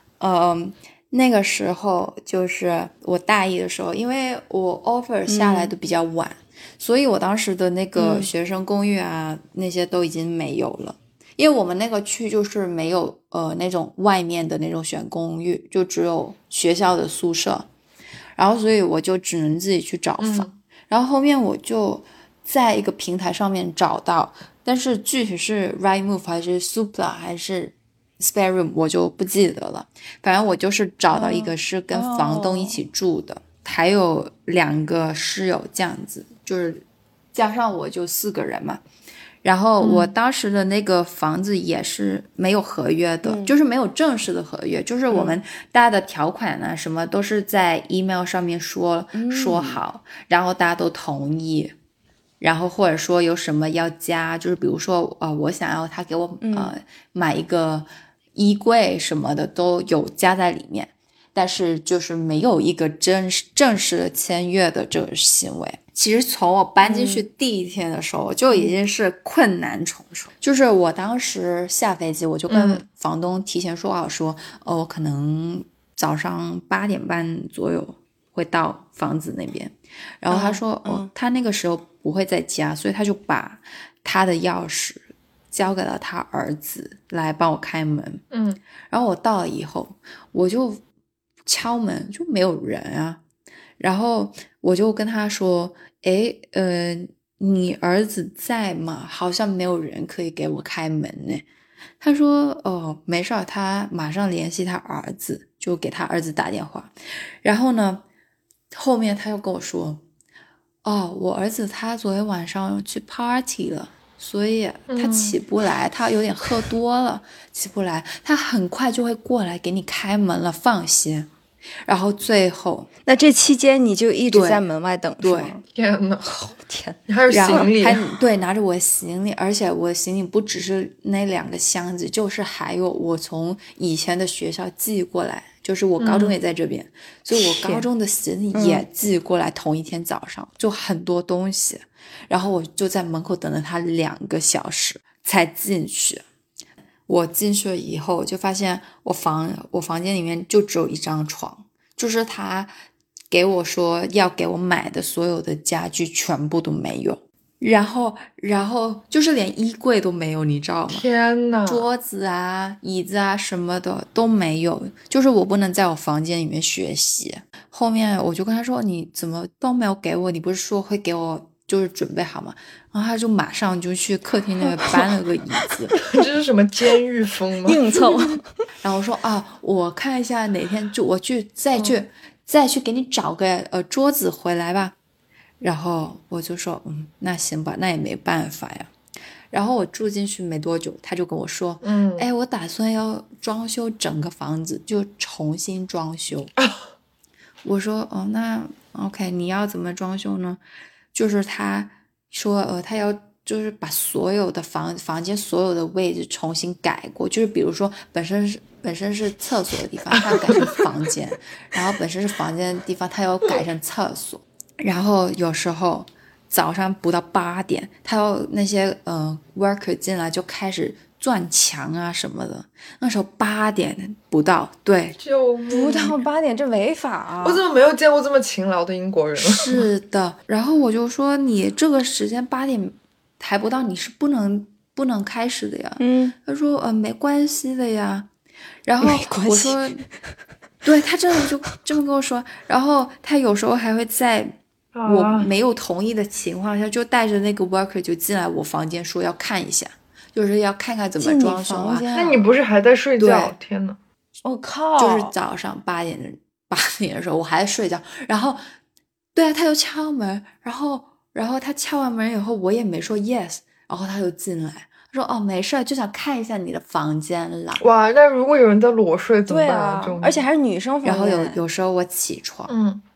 嗯、那个时候就是我大一的时候，因为我 offer 下来的比较晚，所以我当时的那个学生公寓啊，那些都已经没有了。因为我们那个区就是没有呃那种外面的那种选公寓，就只有学校的宿舍，然后所以我就只能自己去找房。然后后面我就在一个平台上面找到，但是具体是 Rightmove 还是 Supla 还是 Spare Room 我就不记得了。反正我就是找到一个是跟房东一起住的，还有两个室友这样子，就是加上我就四个人嘛。然后我当时的那个房子也是没有合约的，就是没有正式的合约，就是我们大家的条款呢、什么都是在 email 上面说、说好，然后大家都同意，然后或者说有什么要加，就是比如说呃，我想要他给我呃买一个衣柜什么的都有加在里面，但是就是没有一个正式正式的签约的这个行为。其实从我搬进去第一天的时候，就已经是困难重重。就是我当时下飞机，我就跟嗯房东提前说好说，哦，我可能早上八点半左右会到房子那边。然后他说，哦，他那个时候不会在家，所以他就把他的钥匙交给了他儿子来帮我开门。嗯，然后我到了以后，我就敲门，就没有人啊。然后我就跟他说：“诶，呃，你儿子在吗？好像没有人可以给我开门呢。”他说：“哦，没事儿，他马上联系他儿子，就给他儿子打电话。然后呢，后面他又跟我说：‘哦，我儿子他昨天晚上去 party 了。’”所以他起不来，他有点喝多了，起不来。他很快就会过来给你开门了，放心。然后最后，那这期间你就一直在门外等，是对吗天呐，天，你还有然后行李，还对拿着我的行李，而且我的行李不只是那两个箱子，就是还有我从以前的学校寄过来，就是我高中也在这边，所以我高中的行李也寄过来，同一天早上、就很多东西，然后我就在门口等了他两个小时才进去。我进去了以后，我就发现我房我房间里面就只有一张床，就是他给我说要给我买的所有的家具全部都没有，然后然后就是连衣柜都没有，你知道吗？天呐，桌子啊、椅子啊什么的都没有，就是我不能在我房间里面学习。后面我就跟他说：“你怎么都没有给我？你不是说会给我就是准备好嘛？”然后他就马上就去客厅那边搬了个椅子，这是什么监狱风吗？硬凑，然后我说啊，我看一下哪天就我去再去、再去给你找个呃桌子回来吧。然后我就说嗯，那行吧，那也没办法呀。然后我住进去没多久，他就跟我说，嗯，哎，我打算要装修整个房子，就重新装修。我说哦，那 OK，你要怎么装修呢？就是他说呃，他要就是把所有的房房间所有的位置重新改过，就是比如说本身是本身是厕所的地方，他要改成房间，然后本身是房间的地方，他要改成厕所，然后有时候。早上不到八点，他要那些呃 worker 进来就开始钻墙啊什么的。那时候八点不到，对，就！不到八点这违法啊！我怎么没有见过这么勤劳的英国人？是的。然后我就说你这个时间八点还不到，你是不能不能开始的呀。嗯，他说呃没关系的呀，然后我说，对他真的就这么跟我说，然后他有时候还会在我啊没有同意的情况下，就带着那个 worker 就进来我房间说要看一下，就是要看看怎么装修啊，那你不是还在睡觉？天呐，我靠，就是早上八点的八点的时候，我还在睡觉，然后，对啊，他就敲门，然后，然后他敲完门以后，我也没说 yes，然后他就进来，他说哦没事儿，就想看一下你的房间啦。哇，那如果有人在裸睡怎么办对啊，而且还是女生房间，然后有有时候我起床，嗯，